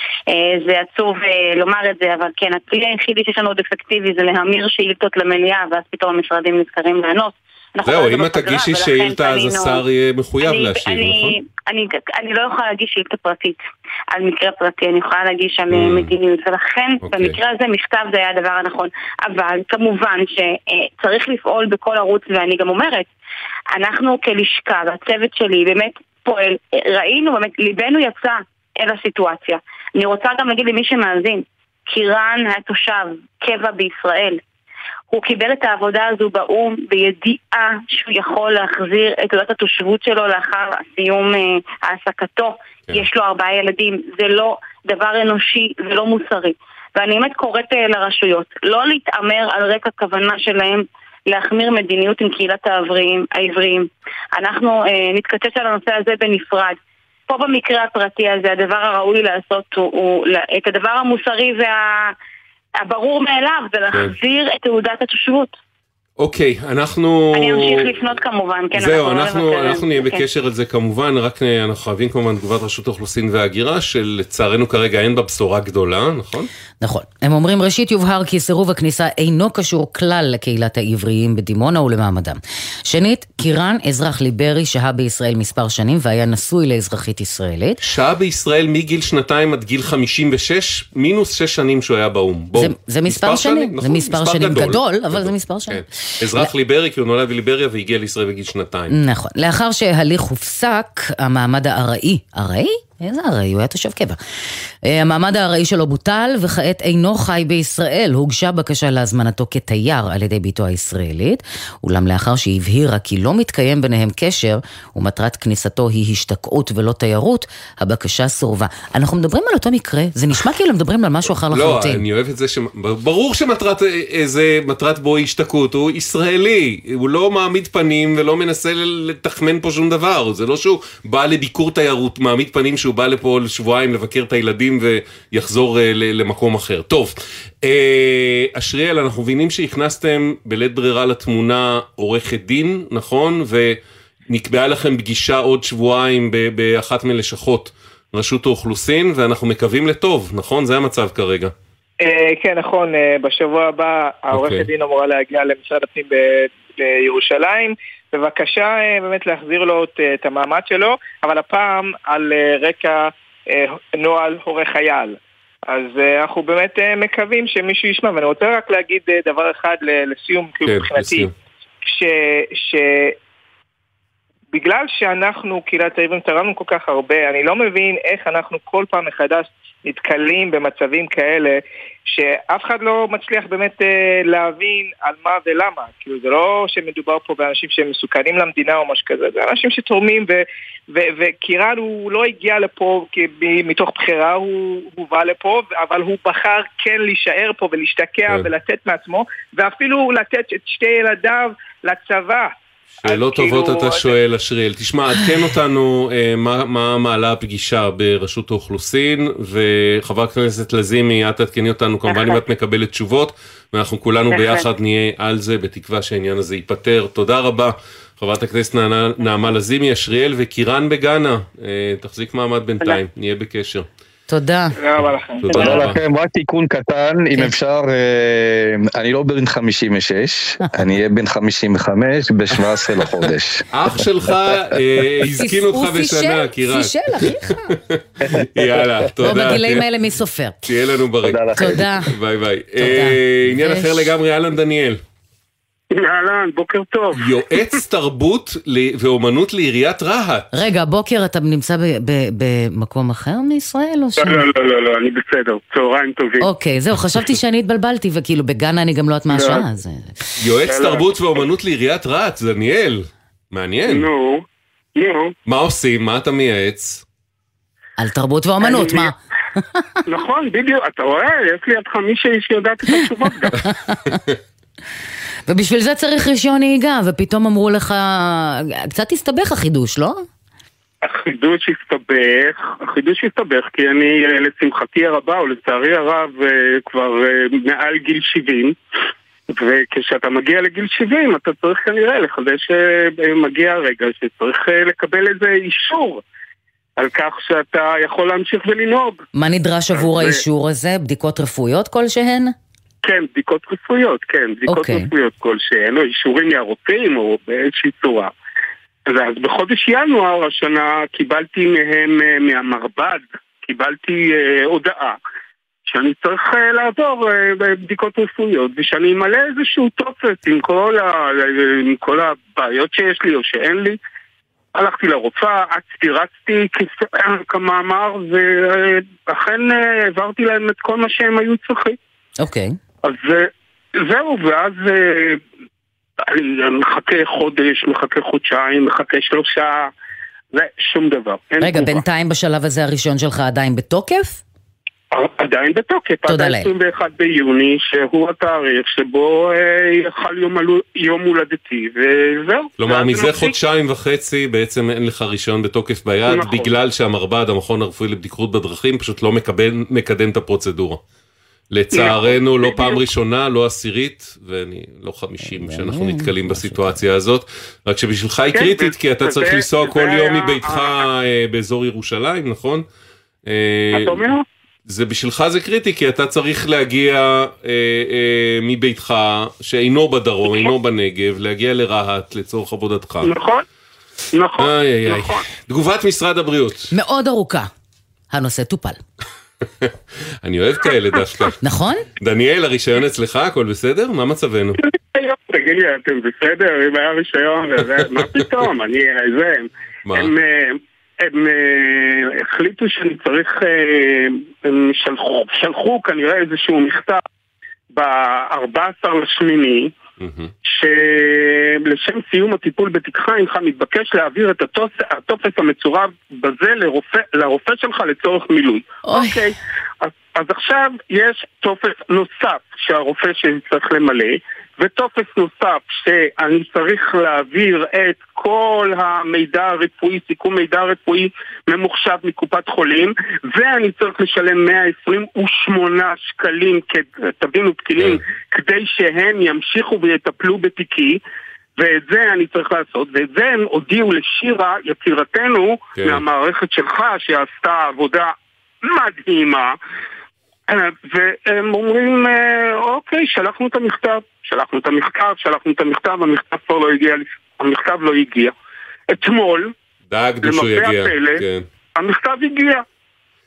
אה, זה עצוב לומר את זה, אבל כן, הכלי היחידי שיש לנו עוד אפקטיבי זה להמיר שאילתות למליאה, ואז פתאום המשרדים נזכרים לענות. זהו, אם את תגישי שאילתה אז השר יהיה מחויב להשיב, נכון? אני לא יכולה להגיש שאילתה פרטית על מקרה פרטי, אני יכולה להגיש על mm. מדיניות, ולכן אוקיי. במקרה הזה מכתב זה היה הדבר הנכון. אבל כמובן שצריך לפעול בכל ערוץ, ואני גם אומרת, אנחנו כלשכה והצוות שלי באמת פועל, ראינו באמת, ליבנו יצא אל הסיטואציה. אני רוצה גם להגיד למי שמאזין, קירן היה תושב קבע בישראל. הוא קיבל את העבודה הזו באו"ם בידיעה שהוא יכול להחזיר את תעודת התושבות שלו לאחר סיום אה, העסקתו. כן. יש לו ארבעה ילדים, זה לא דבר אנושי ולא מוסרי. ואני באמת קוראת אה, לרשויות לא להתעמר על רקע כוונה שלהם להחמיר מדיניות עם קהילת העבריים, העבריים. אנחנו אה, נתקצץ על הנושא הזה בנפרד. פה במקרה הפרטי הזה הדבר הראוי לעשות הוא, הוא את הדבר המוסרי וה... הברור מאליו זה כן. להחזיר את תעודת התושבות. אוקיי, אנחנו... אני אמשיך לפנות כמובן, כן, זהו, אנחנו לא אנחנו. אנחנו נהיה כן. בקשר על זה כמובן, רק אנחנו חייבים כמובן תגובת רשות האוכלוסין וההגירה, שלצערנו כרגע אין בה בשורה גדולה, נכון? נכון. הם אומרים, ראשית יובהר כי סירוב הכניסה אינו קשור כלל לקהילת העבריים בדימונה ולמעמדם. שנית, קירן, אזרח ליברי, שהה בישראל מספר שנים והיה נשוי לאזרחית ישראלית. שהה בישראל מגיל שנתיים עד גיל 56, מינוס שש שנים שהוא היה באו"ם. בואו. זה, זה מספר שנים, זה נכון, מספר שנים גדול, אבל זה מספר שנים. כן. אזרח ליברי, כי הוא נולד בליבריה והגיע לישראל בגיל שנתיים. נכון. לאחר שההליך הופסק, המעמד הארעי, ארעי? איזה ארעי? הוא היה תושב קבע. אה, המעמד הארעי שלו בוטל, וכעת אינו חי בישראל. הוגשה בקשה להזמנתו כתייר על ידי ביתו הישראלית, אולם לאחר שהבהירה כי לא מתקיים ביניהם קשר, ומטרת כניסתו היא השתקעות ולא תיירות, הבקשה סורבה. אנחנו מדברים על אותו מקרה, זה נשמע כאילו מדברים על משהו אחר לא, לחלוטין. אני אוהב את זה ש... ברור שמטרת איזה מטרת בו השתקעות, הוא ישראלי, הוא לא מעמיד פנים ולא מנסה לתחמן פה שום דבר, זה לא שהוא בא לביקור תיירות, מעמיד פנים שהוא בא לפה לשבועיים לבקר את הילדים ויחזור אה, למקום אחר. טוב, אה, אשריאל, אנחנו מבינים שהכנסתם בלית ברירה לתמונה עורכת דין, נכון? ונקבעה לכם פגישה עוד שבועיים באחת מלשכות רשות האוכלוסין, ואנחנו מקווים לטוב, נכון? זה המצב כרגע. אה, כן, נכון, בשבוע הבא העורכת אוקיי. דין אמורה להגיע למשרד הפנים בירושלים. בבקשה אה, באמת להחזיר לו את, את המעמד שלו, אבל הפעם על אה, רקע אה, נוהל הורה חייל. אז אה, אנחנו באמת אה, מקווים שמישהו ישמע, ואני רוצה רק להגיד אה, דבר אחד לסיום, כאילו כן, מבחינתי, לסיום. ש... שאנחנו, קהילת העברים, תרמנו כל כך הרבה, אני לא מבין איך אנחנו כל פעם מחדש נתקלים במצבים כאלה, שאף אחד לא מצליח באמת אה, להבין על מה ולמה. כאילו, זה לא שמדובר פה באנשים שהם מסוכנים למדינה או משהו כזה, זה אנשים שתורמים, ו- ו- וקירן הוא לא הגיע לפה מתוך בחירה, הוא הובא לפה, אבל הוא בחר כן להישאר פה ולהשתקע כן. ולתת מעצמו, ואפילו לתת את שתי ילדיו לצבא. שאלות אז טובות כאילו, אתה שואל, אשריאל. תשמע, עדכן אותנו אה, מה, מה מעלה הפגישה ברשות האוכלוסין, וחברת הכנסת לזימי, את תעדכני אותנו כמובן אם את מקבלת תשובות, ואנחנו כולנו. ביחד נהיה על זה, בתקווה שהעניין הזה ייפתר. תודה רבה, חברת הכנסת נעמה לזימי, אשריאל וקירן בגאנה. אה, תחזיק מעמד בינתיים, נהיה בקשר. תודה. תודה רבה לכם. תודה. לכם, רק תיקון קטן, אם כן. אפשר, אה, אני לא בן 56, אני אהיה בן 55 ב-17 לחודש. אח שלך אה, הזקין אותך הוא בשנה, קירן. פישל, אחיך. יאללה, לא תודה. בגילאים האלה מי סופר. תהיה לנו בריא. תודה לכם. תודה. ביי ביי. אה, עניין אחר לגמרי, אהלן דניאל. אהלן, בוקר טוב. יועץ תרבות ואומנות לעיריית רהט. רגע, בוקר אתה נמצא ב- ב- במקום אחר מישראל או ש... לא, לא, לא, לא, לא, אני בסדר. צהריים טובים. אוקיי, זהו, חשבתי שאני התבלבלתי, וכאילו בגאנה אני גם לא יודעת מה השעה, אז... יועץ לא, לא. תרבות ואומנות לעיריית רהט, דניאל. מעניין. נו, נו, מה עושים? מה אתה מייעץ? על תרבות ואומנות, מה? נכון, בדיוק, אתה רואה, יש לידך מישהי שיודעת את התשובות גם. ובשביל זה צריך רישיון נהיגה, ופתאום אמרו לך... קצת הסתבך החידוש, לא? החידוש הסתבך, החידוש הסתבך כי אני, אה, לשמחתי הרבה, או לצערי הרב, אה, כבר אה, מעל גיל 70. וכשאתה מגיע לגיל 70 אתה צריך כנראה לחדש, אה, מגיע הרגע שצריך אה, לקבל איזה אישור על כך שאתה יכול להמשיך ולנהוג. מה נדרש עבור האישור הזה? בדיקות רפואיות כלשהן? כן, בדיקות רפואיות, כן, בדיקות אוקיי. רפואיות כלשהן, או אישורים מהרופאים, או באיזושהי צורה. אז, בחודש ינואר השנה קיבלתי מהם, אה, מהמרב"ד, קיבלתי אה, הודעה שאני צריך אה, לעבור אה, בדיקות רפואיות, ושאני אמלא איזשהו טופס עם כל, ה, עם כל הבעיות שיש לי או שאין לי. הלכתי לרופאה, אצתי רצתי כמאמר, ואכן אה, העברתי להם את כל מה שהם היו צריכים. אוקיי. אז אה, זהו, ואז אה, אני מחכה חודש, מחכה חודשיים, מחכה שלושה, ושום דבר. רגע, תגובה. בינתיים בשלב הזה הרישיון שלך עדיין בתוקף? עדיין בתוקף, תודה עד לאל. ה-21 ביוני, שהוא התאריך שבו אה, יחל יום, הלו- יום הולדתי, וזהו. כלומר, מזה זה מפסיק. חודשיים וחצי בעצם אין לך רישיון בתוקף ביד, נכון. בגלל שהמרב"ד, המכון הרפואי לבדיקות בדרכים, פשוט לא מקבל- מקדם את הפרוצדורה. לצערנו, לא. פעם ראשונה, לא עשירית, ואני לא חמישים שאנחנו מעניין, נתקלים בסיטואציה הזאת. רק שבשבילך היא כן, קריטית, כי אתה צריך לנסוע כל יום מביתך אה, באזור ירושלים, נכון? אה, אתה אומר? זה בשבילך זה קריטי, כי אתה צריך להגיע אה, אה, מביתך, שאינו בדרום, אינו בנגב, להגיע לרהט לצורך עבודתך. נכון, נכון, איי איי איי. נכון. תגובת משרד הבריאות. מאוד ארוכה. הנושא טופל. אני אוהב כאלה דווקא. נכון? דניאל, הרישיון אצלך, הכל בסדר? מה מצבנו? תגיד לי, אתם בסדר? אם היה רישיון וזה, מה פתאום? אני, זה, מה? הם, אה, הם אה, החליטו שאני צריך, אה, הם שלחו כנראה איזשהו מכתב ב-14 לשמיני, שלשם סיום הטיפול בתיקך אינך מתבקש להעביר את הטופס, הטופס המצורף בזה לרופא, לרופא שלך לצורך מילוי. אוקיי, אז, אז עכשיו יש טופס נוסף שהרופא שלי צריך למלא, וטופס נוסף שאני צריך להעביר את כל המידע הרפואי, סיכום מידע רפואי ממוחשב מקופת חולים, ואני צריך לשלם 128 שקלים, תבינו פקילים, כדי שהם ימשיכו ויטפלו בתיקי. ואת זה אני צריך לעשות, ואת זה הם הודיעו לשירה, יצירתנו, כן. מהמערכת שלך, שעשתה עבודה מדהימה, והם אומרים, אה, אוקיי, שלחנו את המכתב, שלחנו את המכתב, שלחנו את המכתב, המכתב כבר לא הגיע, המכתב לא הגיע. אתמול, דאגנו שהוא יגיע. הפלא, כן. המכתב הגיע.